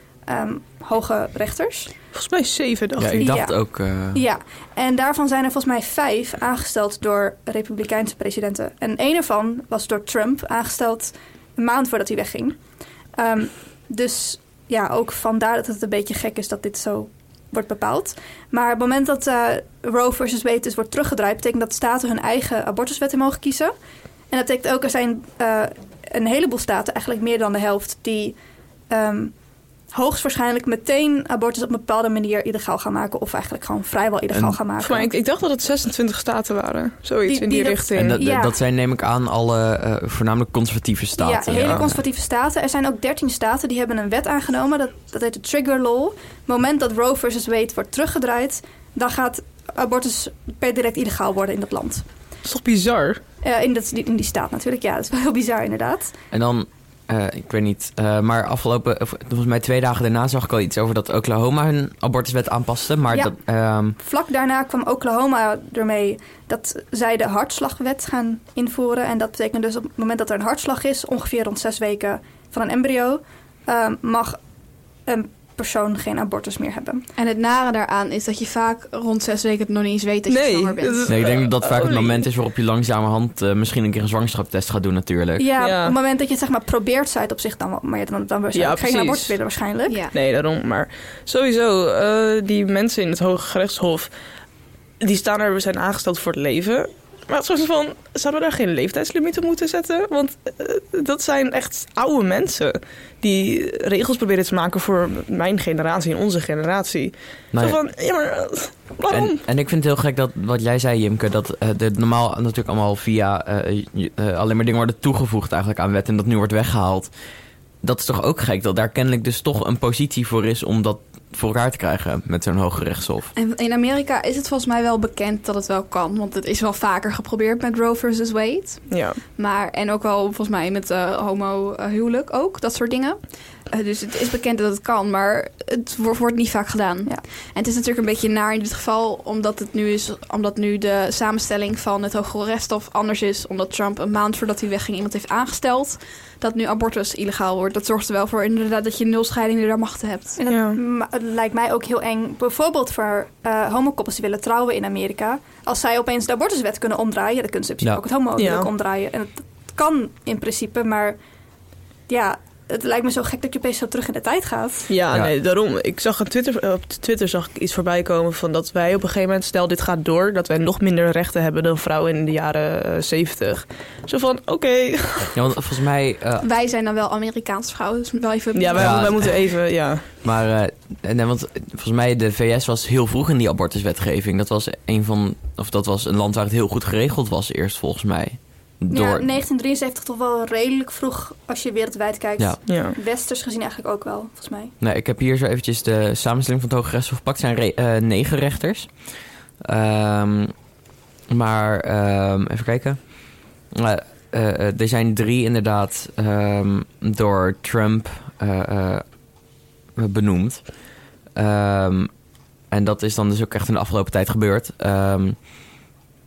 um, hoge rechters. Volgens mij zeven, dacht ja, ik. dacht ja. ook... Uh... Ja, en daarvan zijn er volgens mij vijf aangesteld door republikeinse presidenten. En een ervan was door Trump aangesteld een maand voordat hij wegging. Um, dus ja, ook vandaar dat het een beetje gek is dat dit zo wordt bepaald. Maar op het moment dat uh, Roe versus Wade dus wordt teruggedraaid... betekent dat staten hun eigen abortuswetten mogen kiezen. En dat betekent ook, er zijn uh, een heleboel staten, eigenlijk meer dan de helft... die um, hoogstwaarschijnlijk meteen abortus op een bepaalde manier illegaal gaan maken. Of eigenlijk gewoon vrijwel illegaal en, gaan maken. Maar ik, ik, dacht dat het 26 staten waren. Zoiets in die, richting. En dat, ja. dat, zijn neem ik aan alle uh, voornamelijk conservatieve staten. Ja, hele conservatieve staten. Er zijn ook 13 staten die hebben een wet aangenomen. Dat, dat heet de Trigger Law. Op het moment dat Roe versus Wade wordt teruggedraaid... dan gaat abortus per direct illegaal worden in dat land. Dat is toch bizar? Uh, in, dat, in die staat natuurlijk, ja. Dat is wel heel bizar inderdaad. En dan uh, ik weet niet. Uh, maar afgelopen, volgens mij twee dagen daarna zag ik al iets over dat Oklahoma hun abortuswet aanpaste. Maar ja. dat, um... Vlak daarna kwam Oklahoma ermee dat zij de hartslagwet gaan invoeren. En dat betekent dus op het moment dat er een hartslag is, ongeveer rond zes weken van een embryo, uh, mag een persoon geen abortus meer hebben. En het nare daaraan is dat je vaak rond zes weken het nog niet eens weet dat je nee, zwanger bent. Nee, ik denk dat dat vaak het moment is waarop je langzamerhand uh, misschien een keer een zwangerschapstest gaat doen natuurlijk. Ja, ja, op het moment dat je het zeg maar probeert, zou het op zich dan, maar dan, dan wil je ja, geen abortus willen waarschijnlijk. Ja. Nee, daarom. Maar sowieso, uh, die mensen in het Hoge Gerechtshof, die staan er, we zijn aangesteld voor het leven. Maar soort van, zouden we daar geen leeftijdslimieten moeten zetten? Want uh, dat zijn echt oude mensen die regels proberen te maken voor mijn generatie en onze generatie. Nou. Zo van, ja, maar waarom? En, en, ik vind het heel gek dat wat jij zei, Jimke, dat uh, de normaal natuurlijk allemaal via uh, alleen maar dingen worden toegevoegd eigenlijk aan wet en dat nu wordt weggehaald. Dat is toch ook gek dat daar kennelijk dus toch een positie voor is om dat voor elkaar te krijgen met zo'n hoge rechtshof. En in Amerika is het volgens mij wel bekend dat het wel kan. Want het is wel vaker geprobeerd met Roe versus Wade. Ja. Maar, en ook wel volgens mij met uh, homo huwelijk ook, dat soort dingen. Uh, dus het is bekend dat het kan, maar het wordt, wordt niet vaak gedaan. Ja. En het is natuurlijk een beetje naar in dit geval, omdat het nu is, omdat nu de samenstelling van het Hoge Rechtshof anders is, omdat Trump een maand voordat hij wegging iemand heeft aangesteld dat nu abortus illegaal wordt. Dat zorgt er wel voor inderdaad dat je nul scheidingen daar machten hebt. En dat ja. lijkt mij ook heel eng. Bijvoorbeeld voor uh, homokoppels die willen trouwen in Amerika. Als zij opeens de abortuswet kunnen omdraaien, dan kunnen ze in principe ja. ook het homo ja. omdraaien. En het kan in principe, maar ja, het lijkt me zo gek dat je opeens zo terug in de tijd gaat. Ja, Ja. nee, daarom. Ik zag op Twitter, op Twitter zag ik iets voorbij komen van dat wij op een gegeven moment, stel dit gaat door, dat wij nog minder rechten hebben dan vrouwen in de jaren eh, 70. Zo van, oké. Ja, want volgens mij... eh, Wij zijn dan wel Amerikaanse vrouwen, dus wel even... Ja, wij, Ja. wij moeten even, ja. Maar eh, nee, want volgens mij de VS was heel vroeg in die abortuswetgeving. Dat was een van, of dat was een land waar het heel goed geregeld was eerst volgens mij. Door, Ja, 1973 toch wel redelijk vroeg als je wereldwijd kijkt. Ja. ja. Westers gezien eigenlijk ook wel, volgens mij. Nee, ik heb hier zo eventjes de samenstelling van het Hoge Rechtshof gepakt. Het zijn re- eh, negen rechters. Ehm, maar ehm, even kijken. Eh, eh, er zijn drie inderdaad ehm, door Trump eh, eh, benoemd. Ehm, en dat is dan dus ook echt in de afgelopen tijd gebeurd.